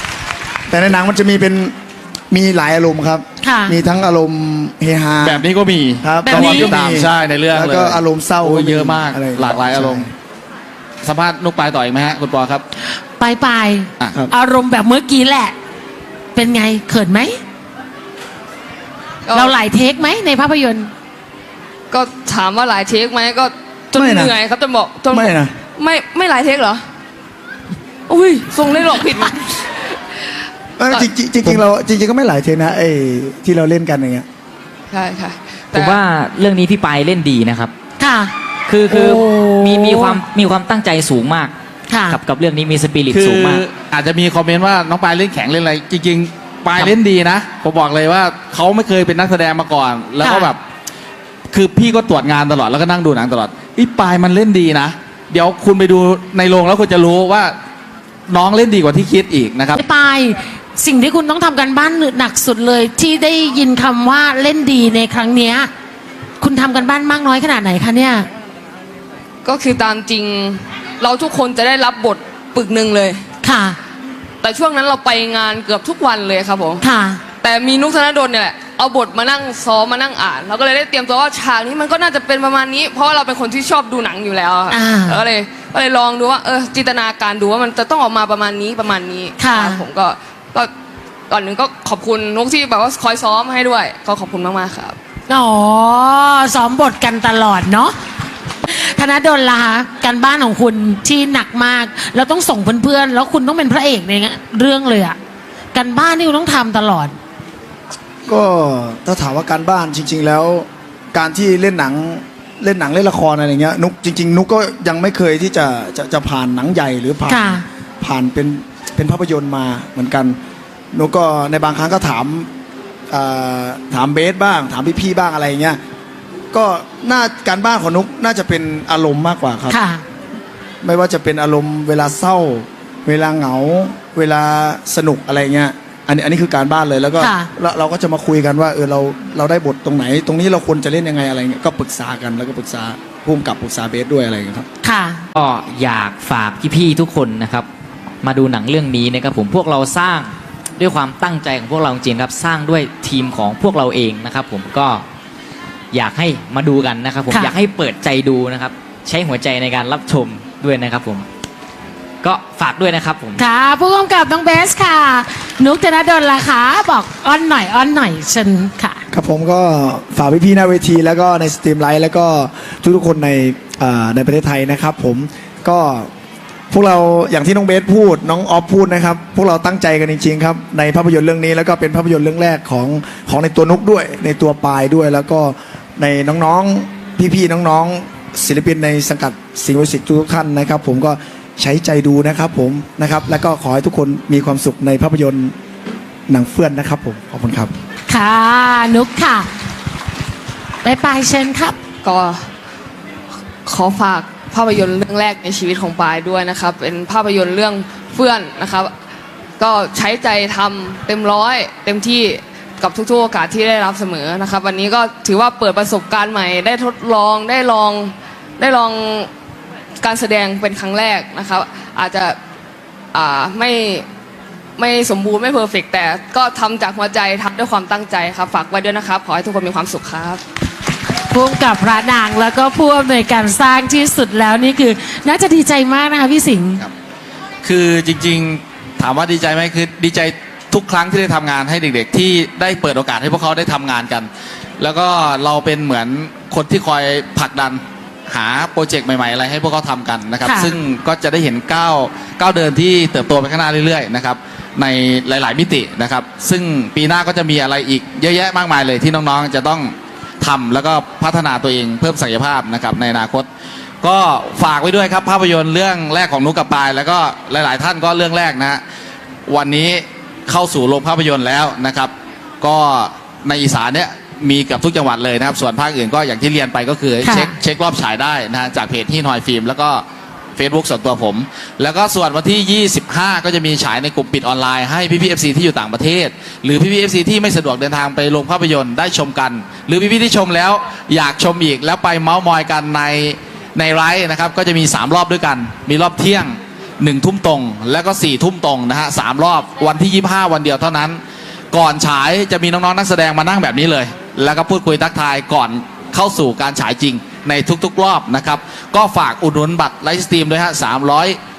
แต่ในหนังมันจะมีเป็นมีหลายอารมณ์ครับ ค่ะมีทั้งอารมณ์เฮฮาแบบนี้ก็มีครับแบบนี้ตลอดติดตามใช่ในเรื่องแล้วเลยก็อารมณ์เศร้าโอ้ยก็มีเยอะมากอะไรหลากหลายอารมณ์สัมภาษณ์นุกปลายต่ออีกไหมฮะคุณปอครับ ไปไปอะ ครับ อารมณ์แบบเมื่อกี้แหละ เป็นไงเขินไหม ก็เราหลายเทคไหมในภาพยนตร์ ก็ถามว่าหลายเทคไหมก็จนไม่นะเหนื่อยครับจนบอกจนไม่นะ ไม่ไม่หลายเทคเหรอ อุ้ยทรงได้หลอกผิดมาเออจริงๆจริงๆเราจริงๆก็ไม่หลายเทคนะไอ้ที่เราเล่นกันอย่างเงี้ย ใช่ค่ะผแต่มว่าเรื่องนี้พี่ปายเล่นดีนะครับ ค่ะ คือคือโอ้ มีมีความมีความตั้งใจสูงมากค่ะ กับกับเรื่องนี้มีสปิริตคือสูงมาก อาจจะมีคอมเมนต์ว่าน้องปลายเล่นแข็งเล่นอะไร จริงๆปลายครับ เล่นดีนะผมบอกเลยว่าเขาไม่เคยเป็นนักแสดงมาก่อน แล้วก็ค่ะ แบบ คือพี่ก็ตรวจงานตลอดแล้วก็นั่งดูหนังตลอดอีปลายมันเล่นดีนะ เดี๋ยวคุณไปดูในโรงแล้วคุณจะรู้ว่า น้องเล่นดีกว่าที่คิดอีกนะครับไปายสิ่งที่คุณต้องทำกันบ้านหนักสุดเลย ที่ได้ยินคำว่าเล่นดีในครั้งเนี้ยคุณทำกันบ้านมากน้อยขนาดไหนคะเนี่ย ก็คือตามจริงเราทุกคนจะได้รับบทปึกหนึ่งเลย ค่ะ แต่ช่วงนั้นเราไปงานเกือบทุกวันเลยครับผมค่ะ แต่มีนุกธนดลเนี่ยแหละเอาบทมานั่งซ้อมมานั่งอ่านเราก็เลยได้เตรียมตัวว่าฉากนี้มันก็น่าจะเป็นประมาณนี้ เพราะว่าเราเป็นคนที่ชอบดูหนังอยู่แล้วอะอ่าแล้วก็เลย ก็เลยลองดูว่าเออจินตนาการดูว่ามันจะต้องออกมาประมาณนี้ประมาณนี้ค่ะรับผมก็ก็ก่อนหนึ่งก็ขอบคุณนุกที่แบบว่าคอยซ้อมให้ด้วย ก็ขอบคุณมากๆครับ อ๋อซ้อมบทกันตลอดเนาะธนดลล่ะคะการบ้านของคุณที่หนักมาก แล้วต้องส่งเพื่อนๆแล้วคุณต้องเป็นพระเอกในเรื่องเลยอะการบ้านที่คุณต้องทำตลอด ก็ถ้าถามว่าการบ้านจริง ๆ แล้ว การที่เล่นหนัง เล่นหนังเล่นละครอะไรอย่างเงี้ยนุกจริง ๆ นุกก็ยังไม่เคยที่จะจะจะผ่านหนังใหญ่หรือผ่านค่ะ ผ่านเป็นเป็นภาพยนตร์มาเหมือนกัน นุกก็ในบางครั้งก็ถามเอ่อถามเบสบ้าง ถามพี่ๆบ้างอะไรอย่างเงี้ยก็น่าการบ้านของนุกน่าจะเป็นอารมณ์มากกว่าครับ ค่ะ ไม่ว่าจะเป็นอารมณ์เวลาเศร้า เวลาเหงา เวลาสนุกอะไรเงี้ย อันนี้อันนี้คือการบ้านเลยแล้วก็ค่ะ เราเราก็จะมาคุยกันว่าเออเราเราได้บทตรงไหน ตรงนี้เราควรจะเล่นยังไงอะไรเงี้ยก็ปรึกษากันแล้วก็ปรึกษาภูมิกับปรึกษาเบสด้วยอะไรเงี้ยครับ ค่ะ ก็อยากฝากพี่ๆทุกคนนะครับ มาดูหนังเรื่องนี้นะครับผมพวกเราสร้างด้วยความตั้งใจของพวกเราจริงๆครับสร้างด้วยทีมของพวกเราเองนะครับ ผมก็อยากให้มาดูกันนะครับ ผมค่ะ อยากให้เปิดใจดูนะครับ ใช้หัวใจในการรับชมด้วยนะครับ ผม ก็ฝากด้วยนะครับผม ค่ะ ผู้กำกับน้องเบสค่ะ นุกธนดลล่ะคะบอกอ้อนหน่อยอ้อนหน่อยเชิญค่ะ ครับผมก็ฝากพี่ๆหน้าเวที แล้วก็ในสตรีมไลท์แล้วก็ทุกๆคนในอ่าในประเทศไทยนะครับ ผมก็พวกเราอย่างที่น้องเบสพูดน้องออฟพูดนะครับ พวกเราตั้งใจกันจริงๆครับในภาพยนตร์เรื่องนี้ แล้วก็เป็นภาพยนตร์เรื่องแรกของของในตัวนุกด้วย ในตัวปายด้วย แล้วก็ในน้องๆพี่ๆน้องๆศิลปินในสังกัดสิงห์วิสิกทุกท่านนะครับ ผมก็ ใช้ใจดูนะครับผมนะครับ แล้วก็ขอให้ทุกคนมีความสุขในภาพยนตร์หนังเฟื่อนนะครับผมขอบคุณครับค่ะนุกค่ะไปไปเชิญครับ ก็ขอฝากภาพยนตร์เรื่องแรกในชีวิตของปายด้วยนะครับ เป็นภาพยนตร์เรื่องเฟื่อนนะครับ ก็ใช้ใจทำเต็มร้อย เต็มที่กับทุกๆโอกาสที่ได้รับเสมอนะครับ วันนี้ก็ถือว่าเปิดประสบการณ์ใหม่ ได้ทดลองได้ลองได้ลอง การแสดงเป็นครั้งแรกนะครับ อาจจะอ่าไม่ไม่สมบูรณ์ไม่เพอร์เฟกแต่ก็ทำจากหัวใจทำด้วยความตั้งใจครับ ฝากไว้ด้วยนะครับ ขอให้ทุกคนมีความสุขครับพุ่มกับพระนางแล้วก็ผู้อำนวยการสร้างที่สุดแล้วนี่คือ น่าจะดีใจมากนะคะพี่สิงห์คือจริงๆถามว่าดีใจไหมคือดีใจทุกครั้งที่ได้ทำงานให้เด็ก ๆ ที่ได้เปิดโอกาสให้พวกเขาได้ทำงานกัน แล้วก็เราเป็นเหมือนคนที่คอยผลักดัน หาโปรเจกต์ใหม่ๆ อะไรให้พวกเขาทำกันนะครับ ค่ะ ซึ่งก็จะได้เห็นก้าวก้าวเดินที่เติบโตไปข้างหน้าเรื่อยๆนะครับในหลาย ๆ มิตินะครับ ซึ่งปีหน้าก็จะมีอะไรอีกเยอะแยะมากมายเลยที่น้องๆจะต้องทำแล้วก็พัฒนาตัวเองเพิ่มศักยภาพนะครับในอนาคต ก็ฝากไว้ด้วยครับภาพยนตร์เรื่องแรกของนุกกับปาย แล้วก็หลาย ๆ ท่านก็เรื่องแรกนะฮะ วันนี้เข้าสู่โรงภาพยนตร์แล้วนะครับ ก็ในอีสานเนี่ย มีเกับทุกจังหวัดเลยนะครับ ส่วนภาคอื่นก็อย่างที่เรียนไปก็คือค่ะเช็คเช็ครอบฉายได้นะฮะจากเพจที่นอยฟิล์มแล้วก็ Facebook ส่วนตัวผม แล้วก็ส่วนวันที่ 25 ก็จะมีฉายในกลุ่มปิดออนไลน์ให้พี่พีเอฟซีที่อยู่ต่างประเทศ หรือพี่พีเอฟซีที่ไม่สะดวกเดินทางไปโรงภาพยนตร์ได้ชมกัน หรือพี่พี่ๆที่ชมแล้วอยากชมอีกแล้วไปเมาส์มอยกันในในไลฟ์นะครับก็จะมี 3 รอบด้วยกัน มีรอบเที่ยง 1 ทุ่มตรง แล้วก็ 4 ทุ่มตรงนะฮะสามรอบวันที่ 25 วันเดียวเท่านั้น ก่อนฉายจะมีน้องๆนักแสดงมานั่งแบบนี้เลย แล้วก็พูดคุยทักทายก่อนเข้าสู่การฉายจริงในทุกๆรอบนะครับ ก็ฝากอุดหนุนบัตรไลฟ์สตรีมด้วยฮะ300